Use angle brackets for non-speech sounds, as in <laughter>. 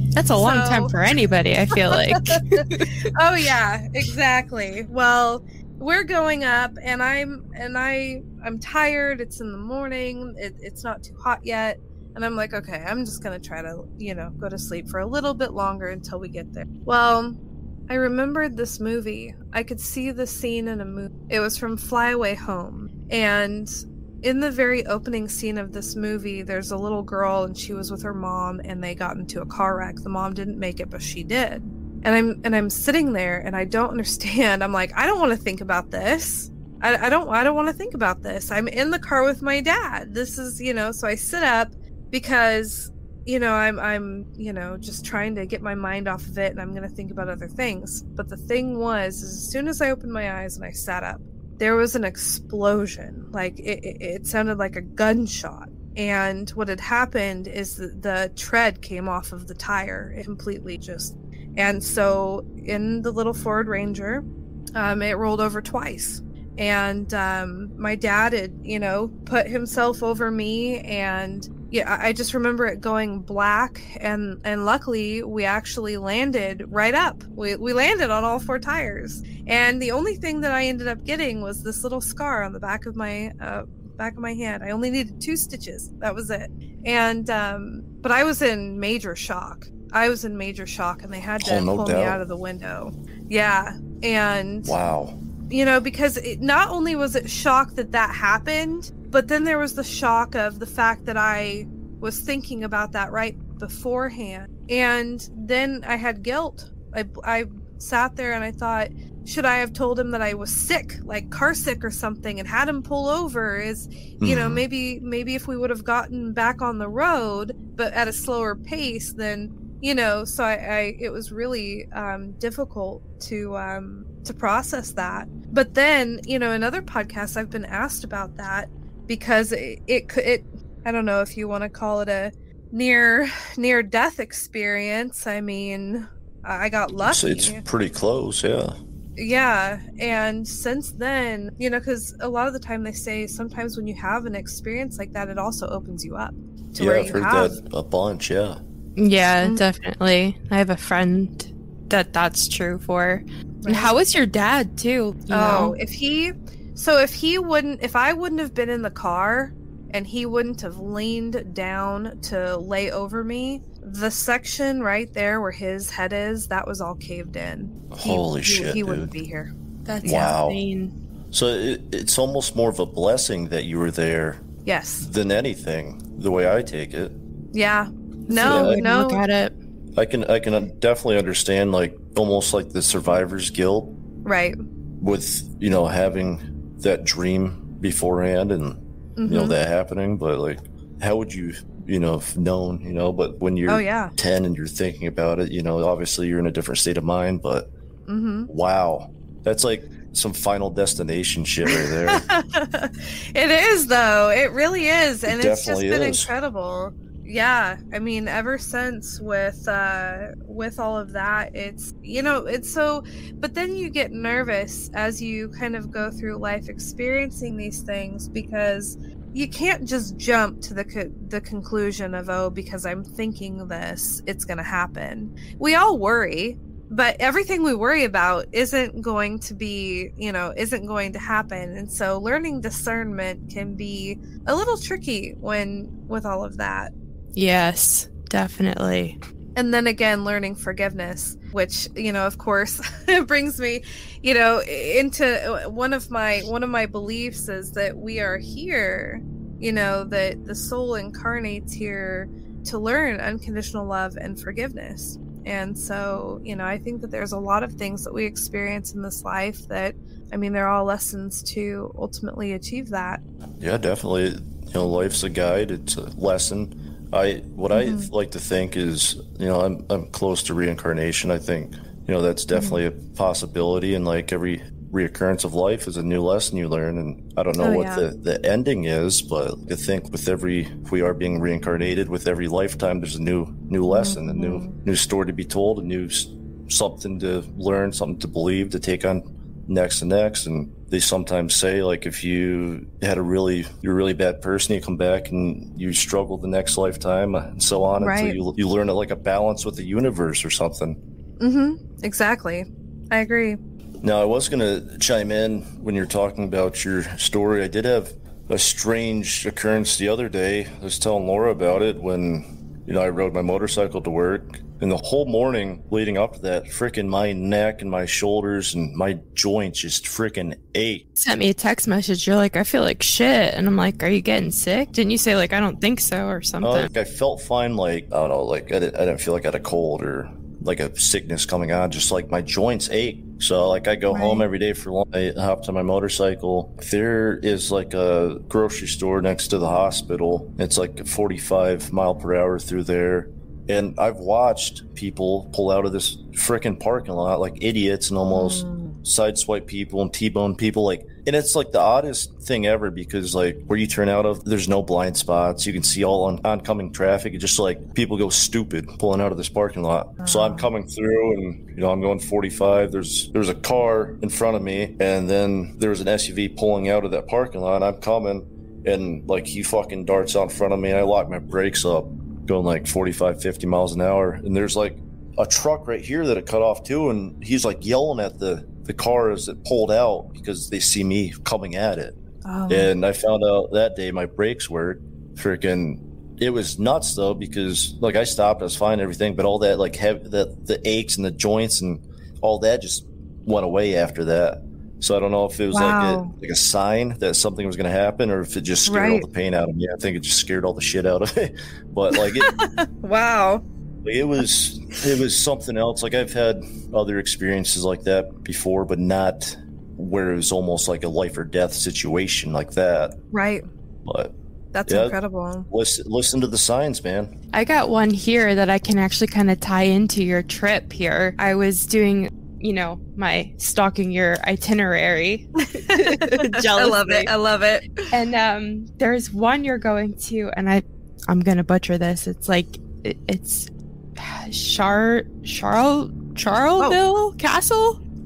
That's a long So- time for anybody, I feel like. <laughs> oh yeah, exactly. Well, we're going up and I'm and I I'm tired. It's in the morning. It, it's not too hot yet. And I'm like, okay, I'm just gonna try to, you know, go to sleep for a little bit longer until we get there. Well, I remembered this movie. I could see the scene in a movie. It was from Fly Away Home. And in the very opening scene of this movie, there's a little girl and she was with her mom and they got into a car wreck. The mom didn't make it, but she did. And I'm and I'm sitting there and I don't <laughs> understand. I'm like, I don't want to think about this. I, I don't I don't want to think about this. I'm in the car with my dad. This is, you know, so I sit up because you know i'm i'm you know just trying to get my mind off of it and i'm going to think about other things. But the thing was as soon as i opened my eyes and i sat up there was an explosion. Like it, it, it sounded like a gunshot. And what had happened is that the tread came off of the tire completely just. And so in the little ford ranger um, it rolled over twice. And um, my dad had you know put himself over me and yeah I- just remember it going black and and luckily we actually landed right up. We, we landed on all four tires. And the only thing that i ended up getting was this little scar on the back of my uh, back of my hand. I only needed two stitches. That was it. And um but i was in major shock. I was in major shock and they had to Oh, no pull me out of the window. Yeah and Wow. you know because it, not only was it shock that that happened but then there was the shock of the fact that i was thinking about that right beforehand. And then i had guilt. I, I sat there and i thought should i have told him that i was sick like car sick or something and had him pull over? Is you know Mhm. maybe maybe if we would have gotten back on the road but at a slower pace then you know so i, I it was really um difficult to um to process that. But then you know in other podcasts i've been asked about that because it, it could it i don't know if you want to call it a near near death experience i mean i I got lucky It's, it's pretty close, yeah. yeah and since then you know because a lot of the time they say sometimes when you have an experience like that it also opens you up to yeah, where I've you heard have that a bunch, yeah. Yeah, Mhm. definitely. I have a friend that that's true for. And Right. how is your dad too? You oh know? if he so if he wouldn't if i wouldn't have been in the car and he wouldn't have leaned down to lay over me the section right there where his head is that was all caved in Holy he, shit, he dude. wouldn't be here that's Wow. insane. So it, it's almost more of a blessing that you were there yes than anything, the way I take it. yeah no good way to no Look at it. I can I can definitely understand like almost like the survivor's guilt Right. with you know having that dream beforehand and you know Mhm. that happening. But like, how would you you know have known? You know, but when you're Oh yeah. 10 and you're thinking about it, you know, obviously you're in a different state of mind. But Mm-hmm. wow, that's like some final destination shit right there. <laughs> it is though. It really is, and It it's just been is. incredible. Yeah, I mean, ever since with uh with all of that, it's you know, it's so. But then you get nervous as you kind of go through life experiencing these things because you can't just jump to the co- the conclusion of oh because I'm thinking this it's going to happen. We all worry, but everything we worry about isn't going to be you know isn't going to happen and so learning discernment can be a little tricky when with all of that Yes, definitely. and then again learning forgiveness which you know of course <laughs> brings me you know into uh, one of my one of my beliefs is that we are here you know that the soul incarnates here to learn unconditional love and forgiveness and so you know i think that there's a lot of things that we experience in this life that i mean they're all lessons to ultimately achieve that yeah, definitely. You know, life's a guide. It's a lesson. I what Mhm. I like to think is, you know, I'm I'm close to reincarnation. I think, you know, that's definitely a possibility. And like every reoccurrence of life is a new lesson you learn. And I don't know Oh, what yeah. the the ending is, but I think with every if we are being reincarnated with every lifetime, there's a new new lesson, a new Mhm. new story to be told, a new something to learn, something to believe, to take on next and next and they sometimes say like if you had a really you're a really bad person you come back and you struggle the next lifetime and so on Right. until you, you learn it like a balance with the universe or something. Mm-hmm. Exactly. I agree. Now i was going to chime in when you're talking about your story. I did have a strange occurrence the other day. I was telling laura about it when you know i rode my motorcycle to work and the whole morning leading up to that freaking my neck and my shoulders and my joints just freaking ached Sent me a text message. You're like, I feel like shit. And I'm like, Are you getting sick? Didn't you say, like, I don't think so or something? Uh, like I felt fine. Like I don't know. Like I didn't, I didn't feel like I had a cold or like a sickness coming on. Just like my joints ache. So like I go home every day for lunch. I hop on my motorcycle. There is like a grocery store next to the hospital. It's like 45 mile per hour through there. And I've watched people pull out of this frickin' parking lot like idiots and almost mm. sideswipe people and T-bone people like and it's like the oddest thing ever because like where you turn out of there's no blind spots. You can see all on oncoming traffic. It's just like people go stupid pulling out of this parking lot. So i'm uh-huh. coming through and you know i'm going 45 there's there's a car in front of me and then there's an suv pulling out of that parking lot. I'm coming and like he fucking darts out in front of me. And i lock my brakes up going like 45 50 miles an hour. And there's like a truck right here that it cut off too. And he's like yelling at the the cars that pulled out because they see me coming at it. Oh. and i found out that day my brakes worked freaking it was nuts though because like i stopped i was fine everything but all that like heavy the, the aches and the joints and all that just went away after that. So i don't know if it was like a like a sign that something was going to happen or if it just scared all the pain out of me. I think it just scared all the shit out of <laughs> it but like it <laughs> wow like, it was it was something else. Like I've had other experiences like that before, but not where it was almost like a life or death situation like that. right But that's Yeah. incredible listen listen to the signs, man. I got one here that I can actually kind of tie into your trip here. I was doing, you know, my stalking your itinerary. <laughs> i love it i love it And um, there's one you're going to, and I, I'm gonna butcher this. It's like it, it's Char Charles Charleville oh. Castle.